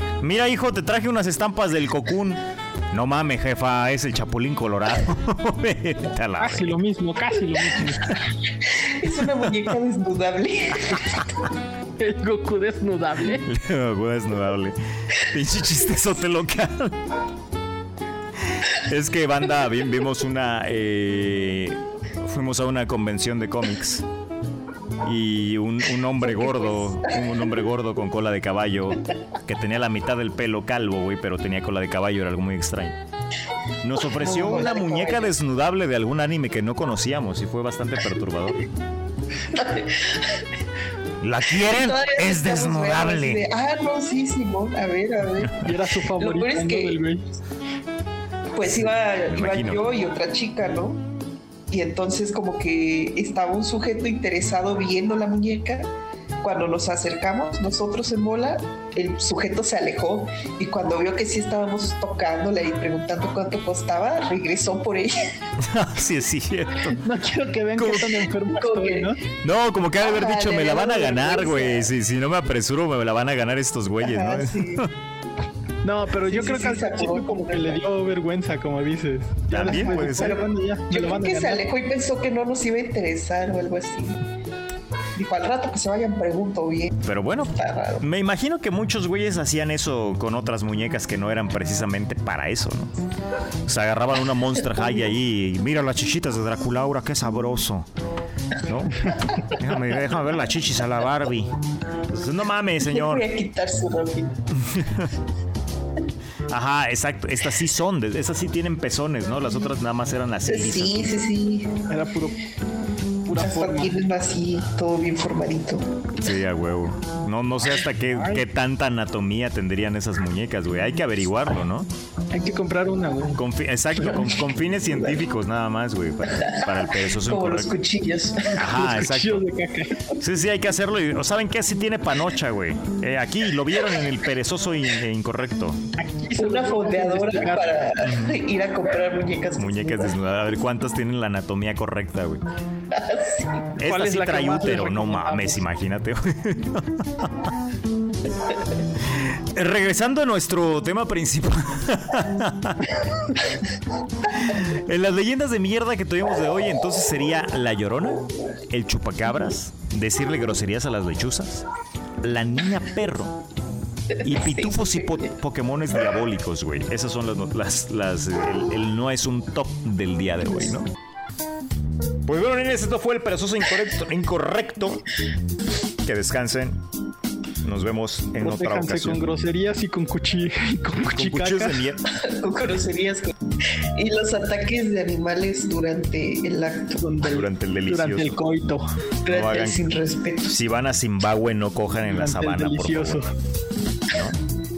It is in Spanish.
Mira, hijo, te traje unas estampas del Cocún. No mames, jefa, es el Chapulín Colorado. Vete a la Casi verga. lo mismo, casi lo mismo. Es una muñeca desnudable. El Goku desnudable. Güey, desnudable. Pinche chistezote local. Es que, banda, vi- vimos una. eh, fuimos a una convención de cómics. Y un, un hombre gordo, un hombre gordo con cola de caballo, que tenía la mitad del pelo calvo, güey, pero tenía cola de caballo, era algo muy extraño. Nos ofreció Como una cola de muñeca caballo. desnudable de algún anime que no conocíamos y fue bastante perturbador. ¿La quieren? Todavía Es estamos desnudable. buenos de, Ah, no, sí, Simón. A ver, a ver. Y era su favorito es que- del güey. pues iba, me iba imagino. yo y otra chica, ¿no? Y entonces como que estaba un sujeto interesado viendo la muñeca. Cuando nos acercamos, nosotros en bola, el sujeto se alejó y cuando vio que sí estábamos tocándola y preguntando cuánto costaba, regresó por ella. Sí, es cierto. No quiero que vean qué tan enfermo Como estoy, que- ¿no? No, como que ha de haber Ajá, dicho, le me la dio van a ganar, vergüenza. güey. Si, si no me apresuro, me la van a ganar estos güeyes, Ajá, ¿no? sí. No, pero yo Sí, creo sí, que al sí, se principio acabó. como que le dio vergüenza, como dices. Ya También después puede dijo, ser. "Bueno, ya, me Yo lo creo van a que se ganar". alejó y pensó que no nos iba a interesar o algo así. Dijo, al rato que se vayan, pregunto bien. Pero bueno, Está raro. me imagino que muchos güeyes hacían eso con otras muñecas que no eran precisamente para eso, ¿no? Se agarraban una Monster High ahí y mira las chichitas de Draculaura, qué sabroso. ¿No? Déjame, déjame ver las chichis a la Barbie. Pues, no mames, señor. Voy a quitar su ropita. Ajá, exacto. Estas sí son, de- estas sí tienen pezones, ¿no? Las otras nada más eran así. lisas. Sí, sí, sí. Era puro. Pura Las forma. vaquinas así, todo bien formadito. Sí, a huevo. No, no sé hasta qué, qué tanta anatomía tendrían esas muñecas, güey. Hay que averiguarlo, ¿no? Hay que comprar una, güey. Con fi- exacto, con, con fines científicos nada más, güey, para, para el perezoso Como los incorrecto. cuchillos. Ajá, Los Ah, exacto. cuchillos de caca. Sí, sí, hay que hacerlo. Y, ¿o ¿Saben qué? Sí tiene panocha, güey. Eh, aquí lo vieron en el perezoso in- e incorrecto. Una fondeadora para ir a comprar muñecas. Muñecas desnudadas. A ver cuántas tienen la anatomía correcta, güey. Sí. Esta ¿Cuál es sí la que trae más le útero, no recomendamos? mames, imagínate. güey. Regresando a nuestro tema principal. en las leyendas de mierda que tuvimos de hoy, entonces sería La Llorona, el chupacabras, decirle groserías a las lechuzas, la niña perro. Y pitufos y po- pokemones diabólicos, güey. Esas son las... no- las, las- el- el no es un top del día de hoy, ¿no? Pues bueno, nenes, esto fue el perezoso incorrecto. incorrecto. Que descansen. Nos vemos en otra ocasión. Protéjanse Pues con groserías y con cuchillos. Y con Con cuchillos cuchicaca. de mier- Con groserías. con- Y los ataques de animales durante el acto. durante el delicioso. Durante el coito. Durante No hagan- el sin respeto. Si van a Zimbabue, no cojan en la Durante el sabana, por delicioso. favor.